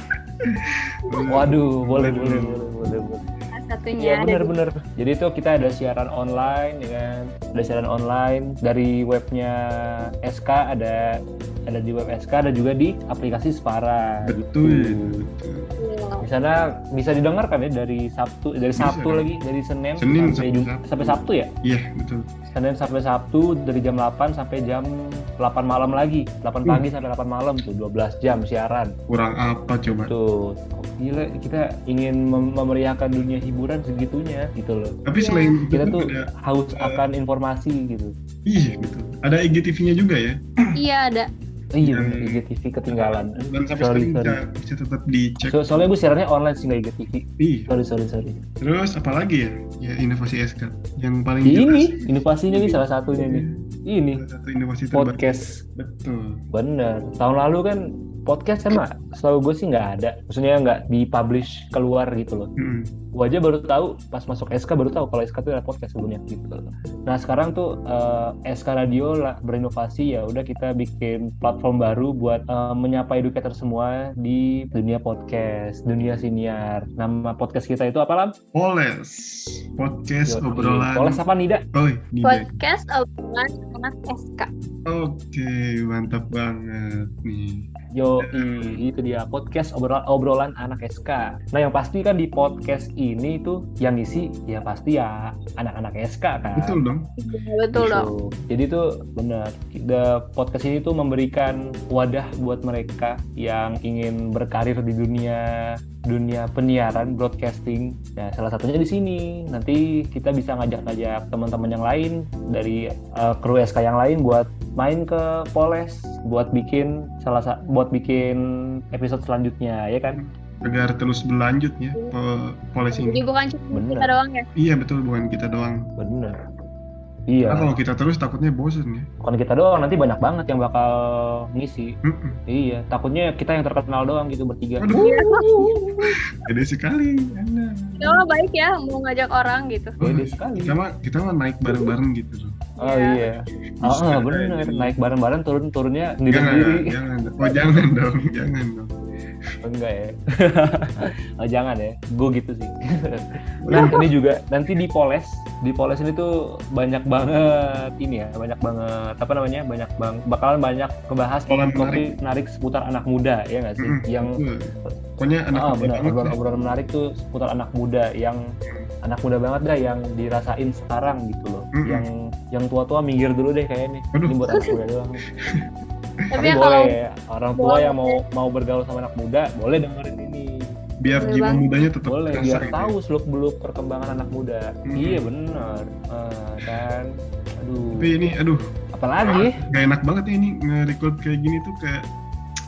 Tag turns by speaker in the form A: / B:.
A: Bener.
B: Waduh, boleh,
A: Bener,
B: boleh,
A: bener.
B: boleh, boleh, boleh.
C: Salah satunya
B: Iya
C: ada
B: benar-benar. Jadi itu kita ada siaran online, ya kan? Ada siaran online dari webnya SK ada ada di web SK ada juga di aplikasi Spara.
A: Betul.
B: Gitu.
A: betul.
C: juga.
B: Di sana bisa didengarkan ya dari Sabtu dari
A: Bisa,
B: Sabtu
A: kan?
B: lagi dari Senin,
A: Senin
B: sampai
A: sampai
B: Jum-
A: Sabtu.
B: sampai Sabtu ya.
A: Iya, betul.
B: Senin sampai Sabtu dari jam 8 sampai jam 8 malam lagi. 8
A: Hmm.
B: pagi sampai 8 malam tuh 12 jam siaran.
A: Kurang apa coba?
B: Tuh. Gila kita ingin mem- memeriahkan dunia hiburan segitunya gitu loh
A: Tapi selain itu
B: kita
A: tuh
B: tuh
A: ada eh,
B: haus akan informasi gitu.
A: iya betul. Ada IGTV-nya juga ya.
C: iya ada
B: Eh, Iya,
A: yang-
B: IGTV ketinggalan.
A: Dan sampai
B: Sorry,
A: sekarang bisa, bisa tetap dicek.
B: So- soalnya gue siarannya online sih nggak IGTV.
A: Iya.
B: Sorry, sorry, sorry.
A: Terus apalagi ya? Ya inovasi SK yang paling iya.
B: Ini inovasinya nih salah satunya nih. Ini
A: Salah satu inovasi terbaru.
B: podcast.
A: Betul.
B: Bener. Tahun lalu kan podcast kan Mak, setahu gue sih nggak ada. Maksudnya nggak dipublish keluar gitu loh.
A: Mm-mm.
B: Gue aja baru tahu pas masuk SK baru tahu kalau SK tuh ada podcast sebelumnya gitu. Nah sekarang tuh eh, SK Radio lah berinovasi ya udah kita bikin platform baru buat eh, menyapa educator semua di dunia podcast, dunia siniar. Nama podcast kita itu apa lam?
A: Poles podcast
B: Yoi.
A: obrolan.
B: Poles apa Nida?
A: Oh, ini deh.
C: podcast obrolan anak SK
A: Oke, mantap banget nih.
B: Yo, itu dia podcast obrolan obrolan anak SK. Nah yang pasti kan di podcast ini itu yang ngisi ya pasti ya anak-anak SK kan.
A: Betul dong.
C: Iya, Betul
B: Gitu.
C: dong.
B: Jadi itu benar. The podcast ini tuh memberikan wadah buat mereka yang ingin berkarir di dunia dunia penyiaran broadcasting. Nah, salah satunya di sini. Nanti kita bisa ngajak-ngajak teman-teman yang lain dari eh, kru SK yang lain buat main ke Poles buat bikin salah sa- buat bikin episode selanjutnya ya kan.
A: Agar terus berlanjut ya po- polisi
C: Jadi
A: ini.
C: bukan cuma
B: Bener.
C: kita doang ya.
A: Iya betul bukan kita doang.
B: Bener.
A: Karena
B: Iya,
A: kalau kita terus takutnya bosen ya.
B: bukan kita doang, nanti banyak banget yang bakal ngisi.
A: Mm-mm.
B: Iya, takutnya kita yang terkenal doang gitu bertiga.
A: Aduh.
C: Iya.
A: Beda sekali. Anda.
C: Ya Allah, baik ya mau ngajak orang gitu.
B: Beda sekali.
A: Kita mah kita mah naik bareng-bareng gitu loh.
B: Oh iya. Ah
A: Bisa
B: bener,
A: kayak Iya, gitu.
B: naik bareng-bareng turun turunnya sendiri
A: Jangan,
B: sendiri.
A: jangan. Oh jangan dong, jangan dong.
B: Enggak ya. oh, jangan ya. Gue gitu sih. nah, ini juga nanti di Poles, di Poles ini tuh banyak banget ini ya, banyak banget apa namanya? Banyak bang bakalan banyak kebahas
A: Obrolan
B: topik menarik seputar anak muda ya nggak sih?
A: Mm-mm.
B: Yang
A: Betul. Pokoknya anak muda
B: Ah, benar.
A: banget lah.
B: Obrolan-obrolan menarik tuh seputar anak muda yang anak muda banget dah yang dirasain sekarang gitu loh.
A: Mm-mm.
B: Yang yang tua-tua minggir dulu deh kayaknya nih.
A: Aduh.
B: Ini buat anak muda doang.
C: Tapi
B: Tapi
C: ya kalau
B: boleh orang tua
C: boleh.
B: yang mau mau bergaul sama anak muda boleh dengerin ini.
A: biar
C: Bener
A: jiwa
C: banget.
A: mudanya tetap
B: Boleh
A: terasa
B: biar
A: gitu ya. Hmm.
B: tahu seluk beluk perkembangan anak muda.
A: Mm-mm.
B: Iya benar. Eh, dan aduh.
A: Tapi ini aduh,
B: apalagi?
A: gak enak banget ya ini nge-record kayak gini tuh kayak